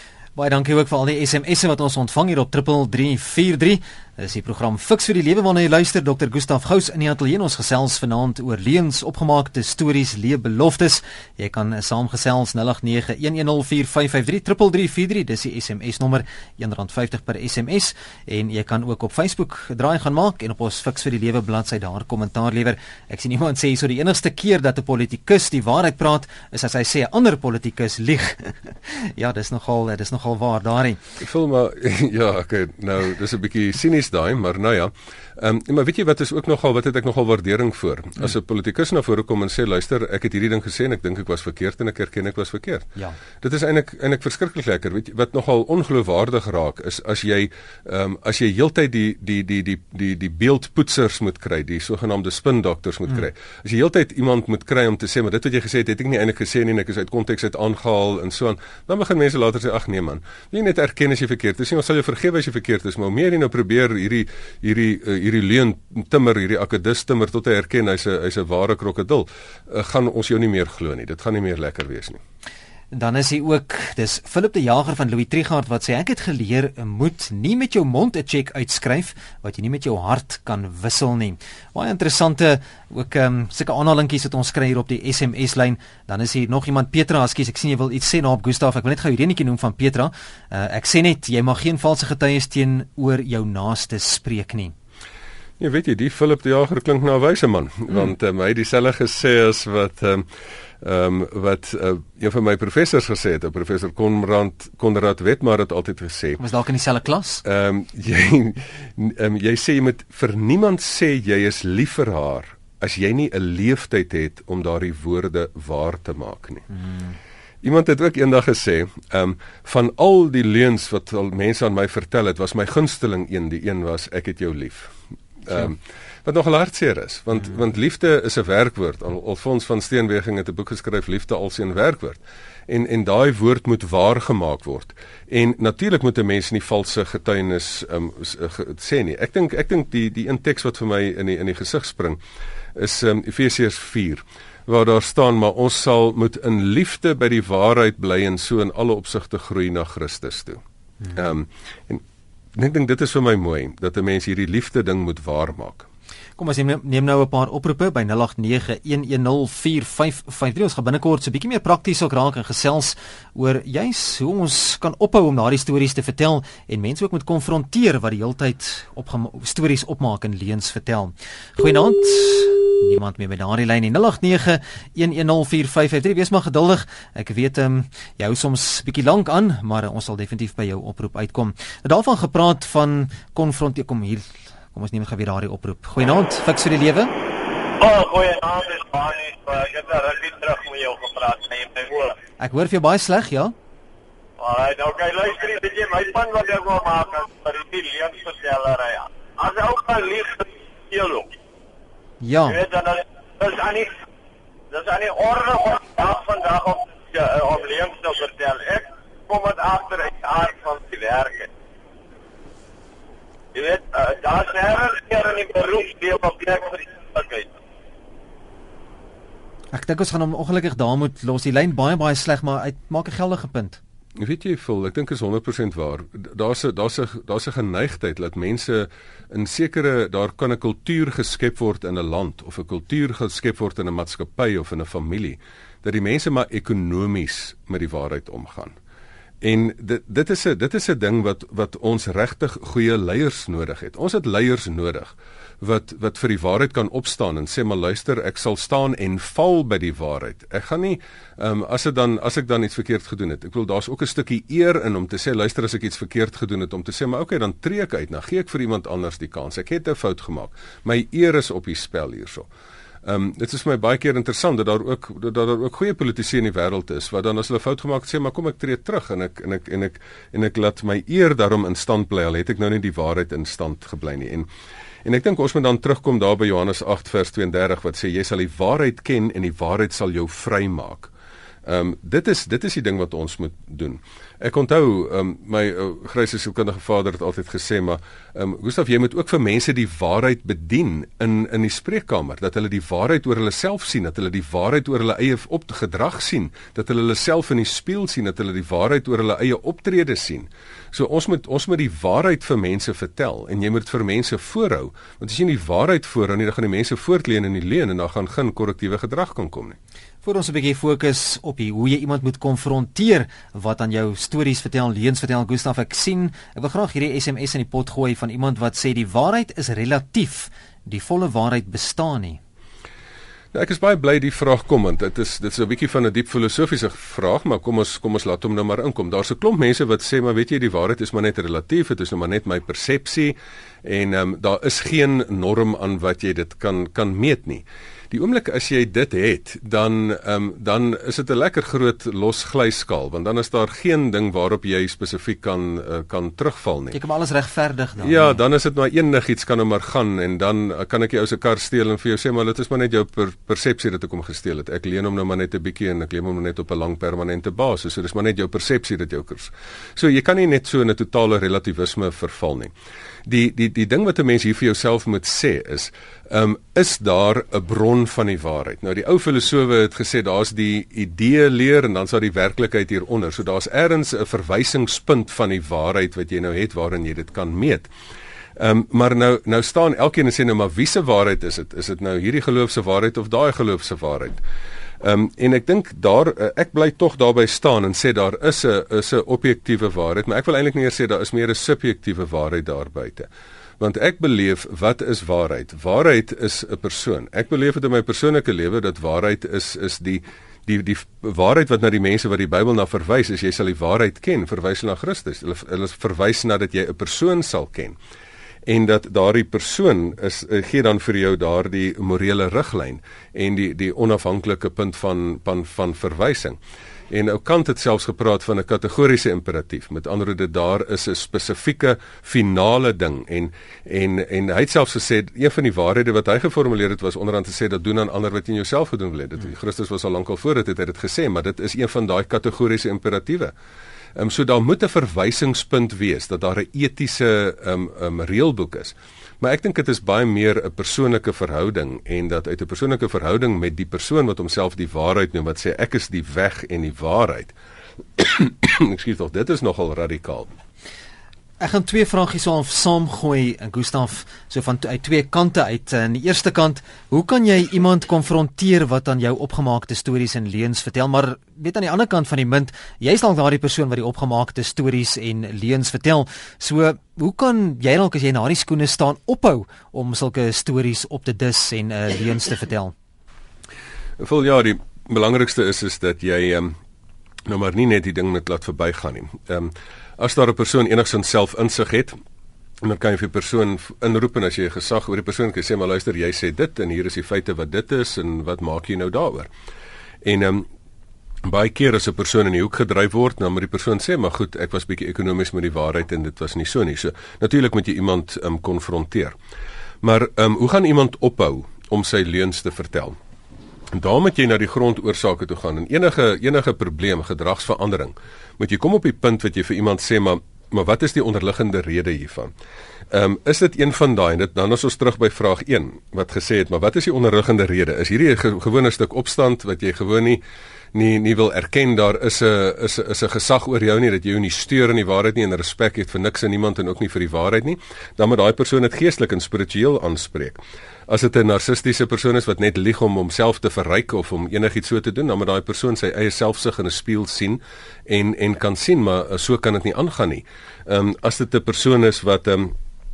Baie dankie ook vir al die SMS'e wat ons ontvang hier op 3343. Dis die program Fix vir die Lewe waarna jy luister. Dr. Gustaf Gous in die ateljee ons gesels vanaand oor leuns, opgemaakte stories, leebeloftes. Jy kan saamgesels 08911045533343. Dis die SMS nommer R1.50 per SMS en jy kan ook op Facebook draai gaan maak en op ons Fix vir die Lewe bladsy daar kommentaar lewer. Ek sien iemand sê so die enigste keer dat 'n politikus die waarheid praat is as hy sê 'n ander politikus lieg. ja, dis nogal dis nogal waar daarin. Ek voel maar ja, okay, nou dis 'n bietjie sinies daai, maar nou ja. Ehm um, maar weet jy wat is ook nogal wat het ek nogal waardering vir? As 'n politikus na vore kom en sê luister, ek het hierdie ding gesê en ek dink ek was verkeerd en ek erken ek was verkeerd. Ja. Dit is eintlik eintlik verskriklik lekker. Weet jy wat nogal ongeloofwaardig raak is as jy ehm um, as jy heeltyd die die die die die die beeldpoetsers moet kry, die sogenaamde spin dokters moet kry. Mm. As jy heeltyd iemand moet kry om te sê maar dit wat jy gesê het, het ek nie eintlik gesê nie en ek is uit konteks uit aangehaal en so aan, dan begin mense later sê ag nee man. Jy net erken as jy verkeerd is. Jy sal jou vergewe as jy verkeerd is, maar hoe meer jy nou probeer hierdie hierdie uh, hierdie leuen timmer hierdie akedus timmer tot hy erken hy's 'n hy's 'n ware krokodil uh, gaan ons jou nie meer glo nie dit gaan nie meer lekker wees nie Dan is hy ook, dis Philip de Jager van Louis Trigard wat sê ek het geleer moet nie met jou mond 'n cheque uitskryf wat jy nie met jou hart kan wissel nie. Baie interessante ook ehm um, sulke aanhalingies wat ons kry hier op die SMS lyn. Dan is hier nog iemand Petra, ekskuus, ek sien jy wil iets sê na op Gustaf. Ek wil net gou hierdie enetjie noem van Petra. Uh, ek sê net jy mag geen valse getuies teenoor jou naaste spreek nie. Ja, weet jy, die Philip de Jager klink na 'n wyse man, hmm. want um, hy het dieselfde gesê as wat ehm um, ehm um, wat uh, een van my professors gesê het, professor Konrad Konrad Wetmar het altyd gesê. Was dalk in dieselfde klas? Ehm um, jy ehm um, jy sê jy moet vir niemand sê jy is lief vir haar as jy nie 'n leeftyd het om daardie woorde waar te maak nie. Hmm. Iemand het ook eendag gesê, ehm um, van al die leuns wat al mense aan my vertel het, was my gunsteling een, die een was ek het jou lief. Ehm um, wat nog hartseer is want mm. want liefde is 'n werkwoord al Alfons van Steenweging het 'n boek geskryf liefde als 'n werkwoord en en daai woord moet waar gemaak word en natuurlik moet 'n mens nie valse getuienis um, sê nie ek dink ek dink die die een teks wat vir my in die in die gesig spring is um, Efesiërs 4 waar daar staan maar ons sal moet in liefde by die waarheid bly en so in alle opsigte groei na Christus toe. Mm. Ehm um, en ek dink dit is vir my mooi dat 'n mens hierdie liefde ding moet waarmaak. Kom ons neem, neem nou 'n paar oproepe by 0891104553. Ons gaan binnekort so 'n bietjie meer prakties ook raak en gesels oor juis hoe ons kan ophou om daardie stories te vertel en mense ook moet konfronteer wat die heeltyd op stories opmaak en leuns vertel. Goeienaand. Niemand meer by daardie lyn nie. 0891104553. Wees maar geduldig. Ek weet ehm um, jy hou soms bietjie lank aan, maar uh, ons sal definitief by jou oproep uitkom. Daarvan gepraat van konfronteer kom hier Kom ons neem gou weer daardie oproep. Goeienaand, fiks vir die lewe. O, oh, goeienaand, dis baie. Ek het daar reg terug met jou gepraat, nee, my hoor. Ek hoor vir jou baie sleg, ja? Alraai, nou kyk luister weet jy my pan wat ek wou maak vir die leuns vertellery. As ou kan lieg, jy loop. Ja. Jy weet dan is aan nie Dis aan die orde van dag vandag op ja, om leuns te vertel. Ek kom met agter uit aard van die werk. Jy weet, uh, daar's nêrens meer in die beroepsdeel van plek vir die sekuriteit. Ek dink ons gaan hom ongelukkig daar moet los. Die lyn baie baie sleg, maar hy maak 'n geldige punt. Ek weet jy voel, ek dink is 100% waar. Daar's 'n daar's 'n daar's 'n geneigtheid dat mense in sekere daar kan 'n kultuur geskep word in 'n land of 'n kultuur geskep word in 'n maatskappy of in 'n familie dat die mense maar ekonomies met die waarheid omgaan. En dit dit is 'n dit is 'n ding wat wat ons regtig goeie leiers nodig het. Ons het leiers nodig wat wat vir die waarheid kan opstaan en sê maar luister, ek sal staan en val by die waarheid. Ek gaan nie ehm um, as dit dan as ek dan iets verkeerd gedoen het. Ek wil daar's ook 'n stukkie eer in om te sê luister as ek iets verkeerd gedoen het om te sê maar okay, dan tree ek uit. Dan gee ek vir iemand anders die kans. Ek het 'n fout gemaak. My eer is op die spel hierso. Ehm um, dit is vir my baie keer interessant dat daar ook dat daar ook goeie politici in die wêreld is wat dan as hulle fout gemaak het sê maar kom ek tree terug en ek en ek en ek en ek laat my eer daarom in stand bly al het ek nou nie die waarheid in stand gebly nie en en ek dink ons moet dan terugkom daar by Johannes 8 vers 32 wat sê jy sal die waarheid ken en die waarheid sal jou vrymaak. Ehm um, dit is dit is die ding wat ons moet doen. Ek onthou um, my uh, grysse sielkundige vader het altyd gesê maar um, Gustaf jy moet ook vir mense die waarheid bedien in in die spreekkamer dat hulle die waarheid oor hulle self sien dat hulle die waarheid oor hulle eie opgedrag sien dat hulle hulle self in die spieël sien dat hulle die waarheid oor hulle eie optrede sien. So ons moet ons moet die waarheid vir mense vertel en jy moet vir mense voorhou want as jy nie die waarheid voorhou nie dan gaan die mense voortleun in die leuen en dan gaan geen korrektiewe gedrag kan kom nie Voor ons 'n bietjie fokus op die, hoe jy iemand moet konfronteer wat aan jou stories vertel, leuns vertel, Gustaf, ek sien, ek wil graag hierdie SMS in die pot gooi van iemand wat sê die waarheid is relatief, die volle waarheid bestaan nie. Ja, ek is baie bly die vraag kom want dit is dit is 'n bietjie van 'n diep filosofiese vraag, maar kom ons kom ons laat hom nou maar inkom. Daar's 'n klomp mense wat sê maar weet jy die waarheid is maar net relatief, dit is nou maar net my persepsie en ehm um, daar is geen norm aan wat jy dit kan kan meet nie. Die oomblik as jy dit het, dan ehm um, dan is dit 'n lekker groot los glyskaal want dan is daar geen ding waarop jy spesifiek kan uh, kan terugval nie. Jy kan alles regverdig dan. Ja, dan is dit maar enigiets kan nou maar gaan en dan uh, kan ek jou se kar steel en vir jou sê maar dit is maar net jou per, persepsie dat ek hom gesteel het. Ek leen hom nou maar net 'n bietjie en ek leen hom net op 'n lang permanente basis. So dis maar net jou persepsie dat jou kurs. So jy kan nie net so in 'n totale relativisme verval nie. Die die die ding wat 'n mens hier vir jouself moet sê is, um, is daar 'n bron van die waarheid. Nou die ou filosowe het gesê daar's die idee leer en dan sal die werklikheid hieronder. So daar's eers 'n verwysingspunt van die waarheid wat jy nou het waarin jy dit kan meet. Ehm um, maar nou nou staan elkeen en sê nou maar wie se waarheid is dit? Is dit nou hierdie geloof se waarheid of daai geloof se waarheid? Ehm um, en ek dink daar eh, ek bly tog daarby staan en sê daar is 'n is 'n objektiewe waarheid, maar ek wil eintlik nie eers sê daar is meer 'n subjektiewe waarheid daar buite. Want ek beleef wat is waarheid? Waarheid is 'n persoon. Ek beleef dit in my persoonlike lewe dat waarheid is is die die die waarheid wat na die mense wat die Bybel na verwys is jy sal die waarheid ken verwys na Christus hulle hulle verwys na dat jy 'n persoon sal ken en dat daardie persoon is eh, gee dan vir jou daardie morele riglyn en die die onafhanklike punt van van van verwysing. En ou Kant het selfs gepraat van 'n kategoriese imperatief. Met ander woorde daar is 'n spesifieke finale ding en en en hy het selfs gesê een van die waarhede wat hy geformuleer het was onderaan te sê dat doen aan ander wat in jouself gedoen wil hê. Dit hmm. Christus was al lankal voor dit het hy dit gesê, maar dit is een van daai kategoriese imperatiewe. Ehm um, so daar moet 'n verwysingspunt wees dat daar 'n etiese ehm um, um, reëlboek is. Maar ek dink dit is baie meer 'n persoonlike verhouding en dat uit 'n persoonlike verhouding met die persoon wat homself die waarheid noem wat sê ek is die weg en die waarheid. ek sê tog dit is nogal radikaal. Ek gaan twee vragies saam saamgooi en Gustaf so van uit twee kante uit. Aan die eerste kant, hoe kan jy iemand konfronteer wat aan jou opgemaakte stories en leuns vertel? Maar weet aan die ander kant van die munt, jy's dalk daardie persoon wat die opgemaakte stories en leuns vertel. So, hoe kan jy dalk as jy na die skoene staan ophou om sulke stories op te dis en uh, leuns te vertel? Vol ja, die belangrikste is is dat jy um, nou maar nie net die ding net laat verbygaan nie. Ehm um, as daar 'n persoon enigsins selfinsig het, dan kan jy vir 'n persoon inroep en as jy gesag oor die persoon kan sê maar luister, jy sê dit en hier is die feite wat dit is en wat maak jy nou daaroor? En ehm um, baie keer as 'n persoon in die hoek gedryf word, dan moet die persoon sê maar goed, ek was bietjie ekonomies met die waarheid en dit was nie so nie. So natuurlik moet jy iemand ehm um, konfronteer. Maar ehm um, hoe gaan iemand ophou om sy leuns te vertel? En daar moet jy na die grondoorsake toe gaan en enige enige probleem, gedragsverandering, moet jy kom op die punt wat jy vir iemand sê maar maar wat is die onderliggende rede hiervan? Ehm um, is dit een van daai dit dan as ons terug by vraag 1 wat gesê het maar wat is die onderliggende rede? Is hierdie 'n ge gewone stuk opstand wat jy gewoon nie nie nie wil erken daar is 'n is 'n is 'n gesag oor jou nie dat jy jou nie steur in die waarheid nie en respek het vir niks en niemand en ook nie vir die waarheid nie, dan moet daai persoon dit geestelik en spiritueel aanspreek. As dit 'n narcistiese persoon is wat net lieg om homself te verryk of om enigiets so te doen, dan moet daai persoon sy eie selfsug in 'n spieël sien en en kan sien maar so kan dit nie aangaan nie. Ehm um, as dit 'n persoon is wat ehm um,